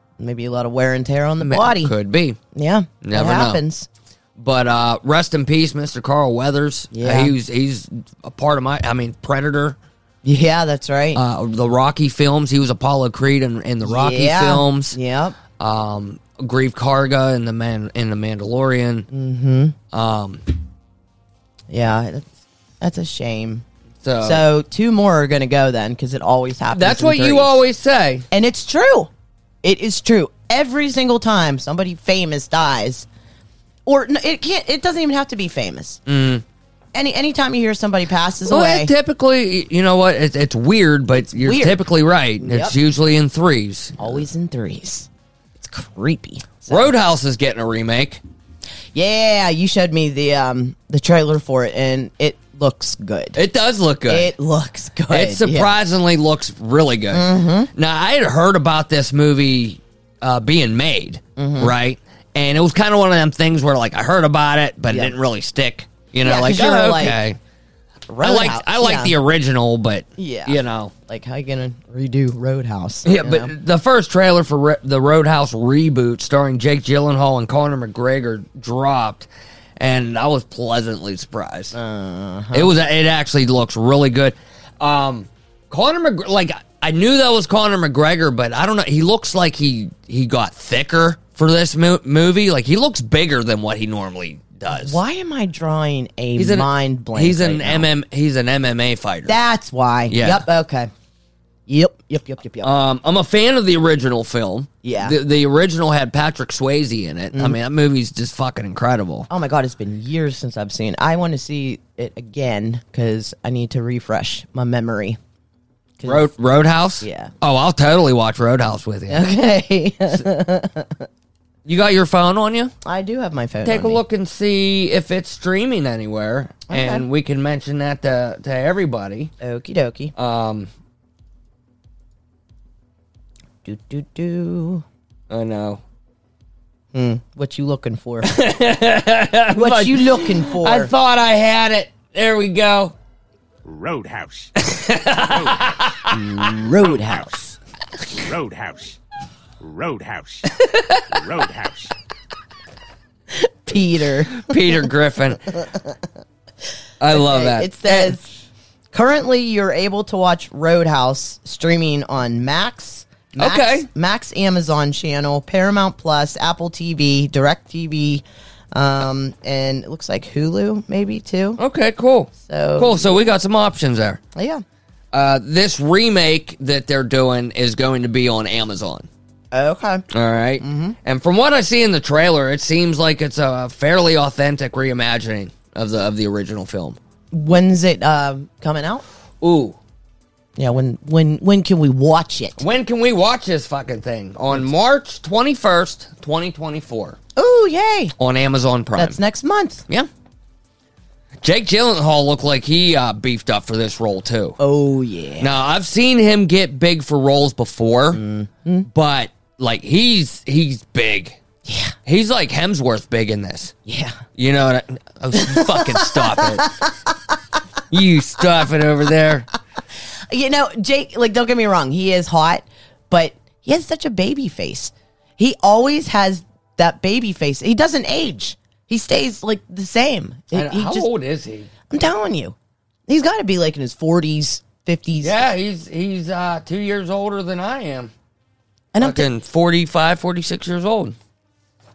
maybe a lot of wear and tear on the body. could be. Yeah, Never that know. happens. But uh, rest in peace, Mr. Carl Weathers. Uh, Yeah. he was, he's a part of my. I mean, Predator, Yeah, that's right. uh, the Rocky films. He was Apollo Creed in, in the Rocky yeah. films. Yep. Um, Grief Karga in the man in the Mandalorian. Yeah, that's, that's a shame. So, So two more are going to go then because it always happens. Uh, that's in what you threes. always say. and it's true. It is true. Every single time somebody famous dies, or no, it can't. It doesn't even have to be famous. Any anytime you hear somebody passes Mm. Well, away, it typically, you know what? It's, it's weird, but you're weird. typically right. Yep. It's usually in threes. always in threes. It's creepy. Roadhouse is getting a remake. Yeah, you showed me the um the trailer for it, and it looks good. It does look good. It looks good. It surprisingly looks really good. Mm-hmm. Now, I had heard about this movie uh, being made, Mm-hmm. right? And it was kind of one of them things where, like, I heard about it, but Yeah. it didn't really stick. You know, Yeah, like, 'cause you were oh, like, okay. Yeah. I like Roadhouse, I like yeah. the original, but Yeah. you know, like how you gonna redo Roadhouse? yeah. you But know? the first trailer for Re- the Roadhouse reboot, starring Jake Gyllenhaal and Conor McGregor, dropped, and I was pleasantly surprised. Uh-huh. It was it actually looks really good. Um, Conor McGregor, like I knew that was Conor McGregor, but I don't know. He looks like he he got thicker for this mo- movie. Like he looks bigger than what he normally does. why am I drawing a He's an mind blank? He's an right now? MM. He's an MMA fighter. That's why. Yeah. Yep. Okay. Yep. Yep. Yep. Yep. Yep. Um, I'm a fan of the original film. Yeah. the, the original had Patrick Swayze in it. I mean, that movie's just fucking incredible. oh my god, it's been years since I've seen. it. I want to see it again because I need to refresh my memory. 'Cause- Road, Roadhouse. Yeah. Oh, I'll totally watch Roadhouse with you. Okay. You got your phone on you? I do have my phone. Take on a me. look and see if it's streaming anywhere, and we can mention that to to everybody. Okie dokie. Um, do do do. I know. What you looking for? what you looking for? I thought I had it. There we go. Roadhouse. Roadhouse. Roadhouse. Roadhouse. Roadhouse. Peter. Peter Griffin. I love that. It says currently you're able to watch Roadhouse streaming on Max, Max Okay. Max Amazon channel, Paramount Plus, Apple TV, Direct TV, um, and it looks like Hulu maybe too. Okay, cool. So- Oh. cool. So we got some options there. Yeah. Uh, this remake that they're doing is going to be on Amazon. Okay. All right? And from what I see in the trailer, it seems like it's a fairly authentic reimagining of the of the original film. When's it uh, coming out? Ooh. Yeah, when when when can we watch it? When can we watch this fucking thing? On March 21st, 2024 Oh, yay. on Amazon Prime. That's next month. yeah. Jake Gyllenhaal looked like he uh, beefed up for this role too. Oh yeah. Now I've seen him get big for roles before, but like he's he's big. Yeah, he's like Hemsworth big in this. Yeah. You know what? I, oh, you fucking stop it! You stop it over there. You know, Jake, like, don't get me wrong, he is hot, but he has such a baby face. He always has that baby face. He doesn't age. He stays like the same. He- And he how just- old is he? I'm telling you, he's got to be like in his 40s, 50s. Yeah, he's he's uh, two years older than I am. and I'm t- Fucking 45, 46 years old.